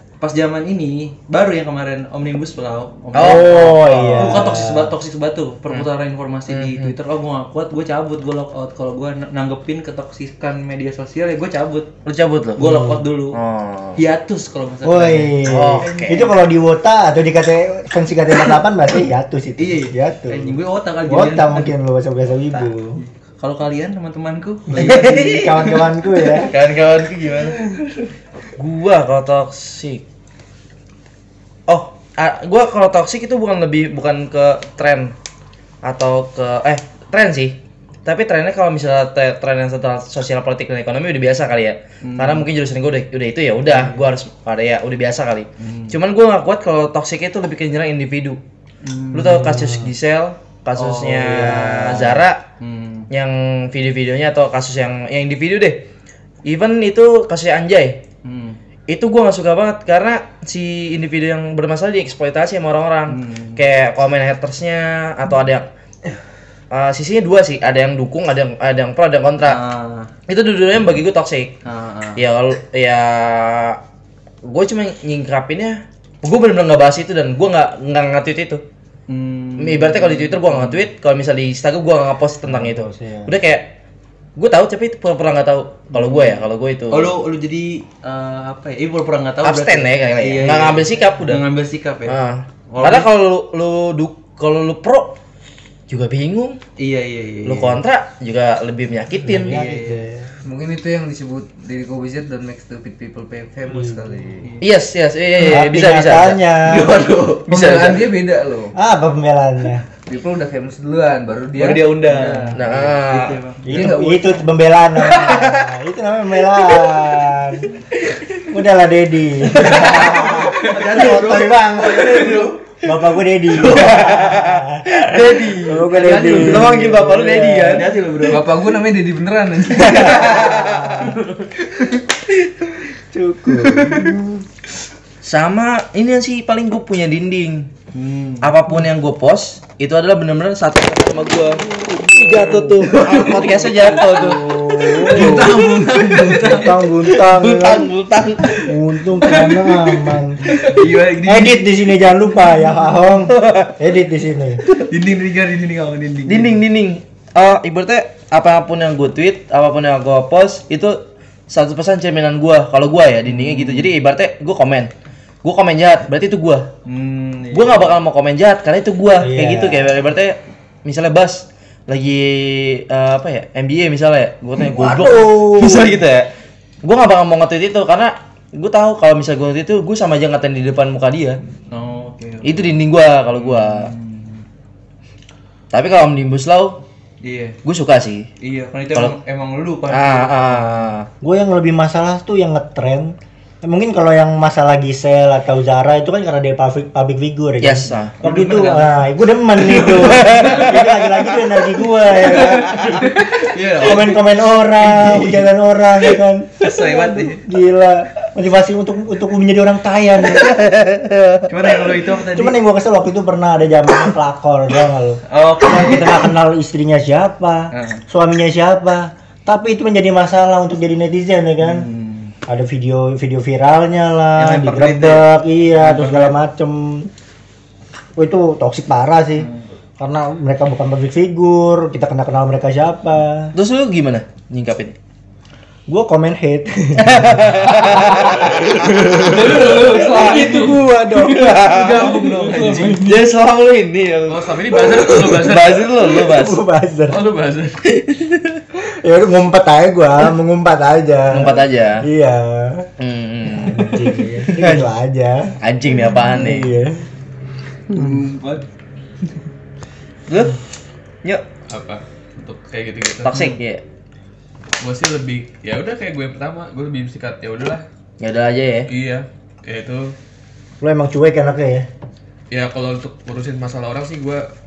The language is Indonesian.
pas zaman ini baru yang kemarin omnibus law Oh, Omnibus Hmm. Oh iya. Bukan toksis banget, toksis banget tuh perputaran informasi di Twitter. Oh, gue gak kuat, gue cabut, gue lock out. Kalau gue nanggepin ketoksikan media sosial ya gue cabut. lu cabut lo. Gue lock out dulu. Oh. Hiatus kalau nggak salah. Woi. Oke. Itu kalau di Wota atau di KT fungsi KT 48 berarti jatuh sih. Iya, iya. jatuh. Anjing gue otak kali Wota jadian. mungkin lu bahasa bahasa ibu. Kalau kalian teman-temanku Hmm. Kawan-kawanku Iya, ya. Kawan-kawanku gimana? gua kalau toksik. Oh, ah, gua kalau toksik itu bukan lebih bukan ke tren atau ke eh tren sih. Tapi trennya kalau misalnya te- tren yang setelah sosial politik dan ekonomi udah biasa kali ya. Karena mungkin jurusan gua udah, udah itu ya udah, gua harus ada ya udah biasa kali. Cuman gua nggak kuat kalau toksik itu lebih ke nyerang individu. Lu tau kasus Gisel, kasusnya Zara, Hmm. yang video-videonya atau kasus yang yang individu deh even itu kasusnya Anjay Hmm. itu gua nggak suka banget karena si individu yang bermasalah dieksploitasi sama orang-orang Hmm. kayak komen hatersnya atau ada yang Eh, sisinya dua sih ada yang dukung ada yang ada yang pro ada yang kontra Ah, itu dua-duanya bagi gue toxic ah, ah. ya kalau ya gue cuma nyingkrapinnya gue bener-bener nggak bahas itu dan gua nggak nggak nge-tweet itu Hmm. ibaratnya kalau di Twitter gua nggak tweet kalau misalnya di Instagram gua nggak post tentang itu Iya. udah kayak gua tahu tapi itu pura-pura nggak tahu kalau gua ya kalau gua itu Oh lu, lu jadi eh, apa ya? Ini pura-pura nggak tahu. abstain ya berarti. kayaknya Iya, nggak iya. ngambil sikap Udah udah ngambil sikap ya. Ah. Kalau karena kalau lu, lu du- kalau lu pro juga bingung Iya iya iya. lu kontra juga lebih menyakitin mungkin itu yang disebut dari Corbusier dan make stupid people pay famous kali yes yes iya iya, iya, Tapi bisa bisa, bisa. nyatanya. ah, Waduh. pembelaan dia beda loh Apa pembelaannya? people udah famous duluan baru dia Baru dia nah undang. gitu ya, Iya Dia Itu, nggak itu pembelaan namanya. itu namanya pembelaan. Udahlah Dedi. Sorry bang. Bapak gue Dedi. Dedi. Bapak gue Dedi. lu manggil bapak lu Dedi kan Hati-hati lu bro. bapak gue namanya Dedi beneran Cukup. sama ini sih paling gue punya dinding Hmm. apapun yang gue post itu adalah benar-benar satu sama gue jatuh tuh podcastnya jatuh tuh Buntang, buntang. butang butang Untung karena aman. Iya dinding Edit di sini jangan lupa ya Ahong. Edit di sini. dinding dinding dinding kamu dinding. dinding dinding Eh, ibaratnya apapun yang gue tweet apapun yang gue post itu 100% cerminan gue kalau gue ya dindingnya gitu jadi ibaratnya gue komen gue komen jahat berarti itu gue Hmm. gue nggak bakal mau komen jahat karena itu gue kayak Iya. gitu kayak ibaratnya misalnya Bas lagi eh, apa ya NBA misalnya ya gue tanya goblok misalnya gitu ya gue nggak bakal mau nge-tweet itu karena gue tahu kalau misalnya gue nge-tweet itu gue sama aja ngatain di depan muka dia Oh, oke. itu dinding gue kalau gue tapi kalau omnibus law Iya. Gue suka sih. Iya, kan itu Kalau- emang, emang lu Ah, kan. ah. Gue yang lebih masalah tuh yang ngetrend. Ya, Mungkin kalau yang masalah Gisel atau Zara itu kan karena dia public, public figure ya. Yes, ah. kan? Kalau gitu, ah, gue demen itu. Jadi lagi-lagi tuh energi gue ya kan. Iya. Komen-komen orang, jalan orang ya kan. Sesuai banget nih. Gila, motivasi untuk untuk menjadi orang kaya nih. Cuman yang lu itu apa tadi? Cuman yang gue kesel waktu itu pernah ada zaman pelakor, tau gak lu? Oh, Orang Nah, kita nggak kenal istrinya siapa, Heeh. suaminya siapa, tapi itu menjadi masalah untuk jadi netizen ya kan. Ada video video viralnya lah, Hmm. Yang ya? lempar digrebek, iya, terus segala macem. Oh, itu toksik parah sih, Hmm. karena mereka bukan public figure, kita kena kenal mereka siapa. Terus lu gimana nyingkapin? Gue komen hate, itu gua dong. gabung dong anjing. Jadi selama lu ini ya. Oh, selama ini buzzer lu buzzer. Bazir lu, lu bas. gue buzzer. Oh, lu buzzer. Ya udah ngumpet aja gue, mengumpat aja. Empat aja. Iya. Hmm, Anjing, iya. ya. gitu aja. anjing nih apaan nih? Iya. Lu? Yuk, Apa? Untuk kayak gitu-gitu. toxic ya. Gue sih lebih ya udah kayak gue yang pertama, gue lebih sikat ya udahlah. Ya udah aja ya. Iya. Kayak itu Lo emang cuek anaknya ya? ya kalau untuk ngurusin masalah orang sih gue